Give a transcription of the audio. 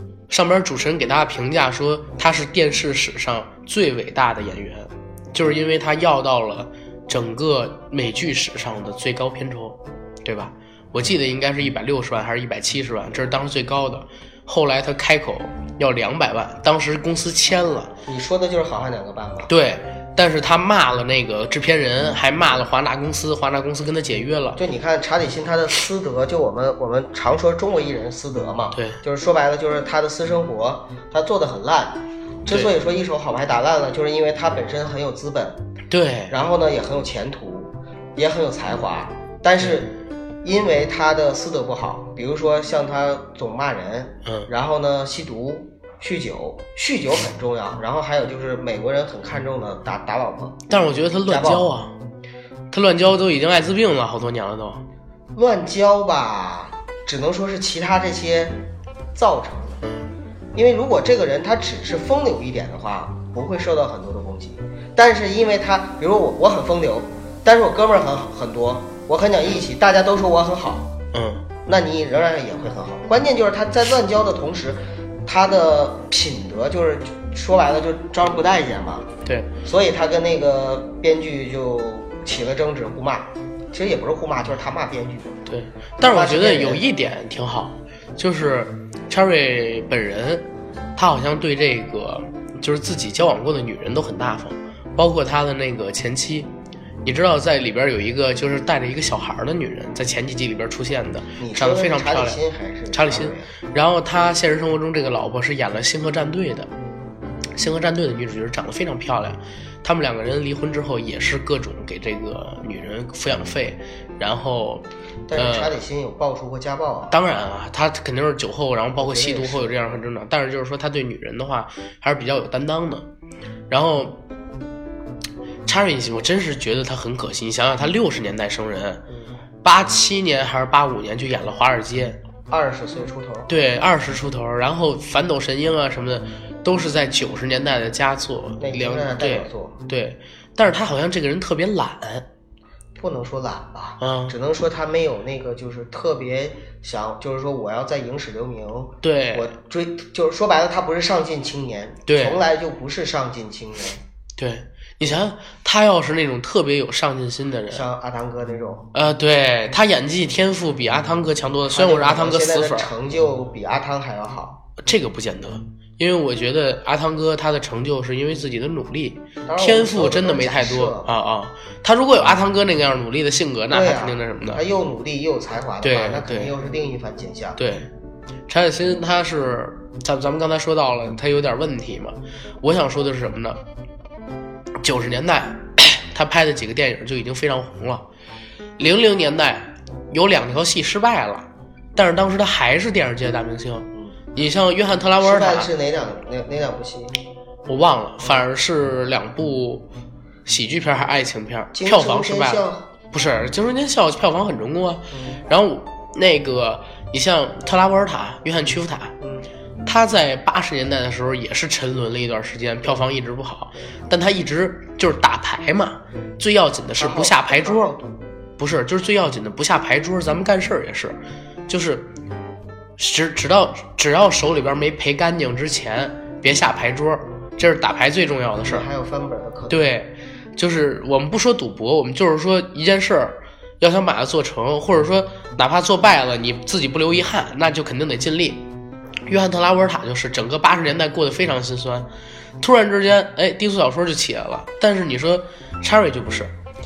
上边主持人给大家评价说他是电视史上最伟大的演员，就是因为他要到了整个美剧史上的最高片酬，对吧？我记得应该是一百六十万还是一百七十万，这是当时最高的。后来他开口要两百万，当时公司签了，你说的就是好汉两个半吧？对，但是他骂了那个制片人，还骂了华纳公司，华纳公司跟他解约了。就你看查理辛他的私德，就我们我们常说中国艺人私德嘛，对就是说白了就是他的私生活他做的很烂，之所以说一手好牌打烂了，就是因为他本身很有资本，对，然后呢也很有前途，也很有才华，但是嗯因为他的私德不好，比如说像他总骂人，嗯然后呢吸毒。酗酒，酗酒很重要。然后还有就是美国人很看重的打打老婆，但是我觉得他乱交啊，他乱交都已经艾滋病了好多年了都。乱交吧，只能说是其他这些造成的。因为如果这个人他只是风流一点的话，不会受到很多的攻击。但是因为他，比如我我很风流，但是我哥们儿很很多，我很讲义气，大家都说我很好，嗯，那你仍然也会很好。关键就是他在乱交的同时，他的品德就是说白了就招人不待见嘛。对，所以他跟那个编剧就起了争执，互骂。其实也不是互骂，就是他骂编剧。对，但是我觉得有一点挺好，就是 Cherry 本人，他好像对这个就是自己交往过的女人都很大方，包括他的那个前妻。你知道，在里边有一个就是带着一个小孩儿的女人，在前几集里边出现的你，说长得的非常是查漂理亮。辛还是查理辛，嗯然后他现实生活中这个老婆是演了《星河战队》的，《星河战队》的女主角长得非常漂亮。他们两个人离婚之后，也是各种给这个女人抚养费，然后，但是查呃，理辛有爆出过家暴啊。当然啊，他肯定是酒后，然后包括吸毒我觉得也是后有这样很正常。但是就是说，他对女人的话还是比较有担当的。然后查理，我真是觉得他很可惜。你想想，他六十年代生人，嗯八七年还是八五年就演了《华尔街》，二十岁出头，对，二十出头，然后反斗神鹰啊什么的，都是在九十年代的佳作，那个两年代的代对表啊作，对，但是他好像这个人特别懒，不能说懒吧，嗯只能说他没有那个就是特别想，就是说我要在影史留名。对我追就是说白了，他不是上进青年，对从来就不是上进青年，对，你想想，他要是那种特别有上进心的人，像阿汤哥那种。呃，对他演技天赋比阿汤哥强多了，虽然我是阿汤哥嗯他死现在的粉儿，成就比阿汤还要好，这个不见得。因为我觉得阿汤哥他的成就是因为自己的努力然，天赋真的没太多我们说的都是啊啊！他如果有阿汤哥那个样努力的性嗯格，那对他啊肯定那什么的。他又努力又有才华的话对，那肯定对又是另一番景象。对，查理辛他是咱咱们刚才说到了，他有点问题嘛。我想说的是什么呢？九十年代他拍的几个电影就已经非常红了，零零年代有两条戏失败了，但是当时他还是电视界的大明星。你像约翰特拉沃失尔塔败，是哪两哪哪两部戏？我忘了，反而是两部喜剧片还是爱情片，惊票声房失尖败笑了。不是《惊声尖笑》票房很成功啊。嗯然后那个你像特拉沃尔塔、约翰屈服塔，嗯，他在八十年代的时候也是沉沦了一段时间，票房一直不好，但他一直就是打牌嘛，最要紧的是不下牌桌，不是，就是最要紧的不下牌桌，咱们干事儿也是，就是只只到只要手里边没赔干净之前，别下牌桌，这是打牌最重要的事儿。还有翻本的可能。对，就是我们不说赌博，我们就是说一件事儿，要想把它做成，或者说哪怕做败了，你自己不留遗憾，那就肯定得尽力。约翰·特拉沃尔塔就是整个八十年代过得非常心酸，突然之间，哎，低俗小说就起来了。但是你说 Cherry 就不是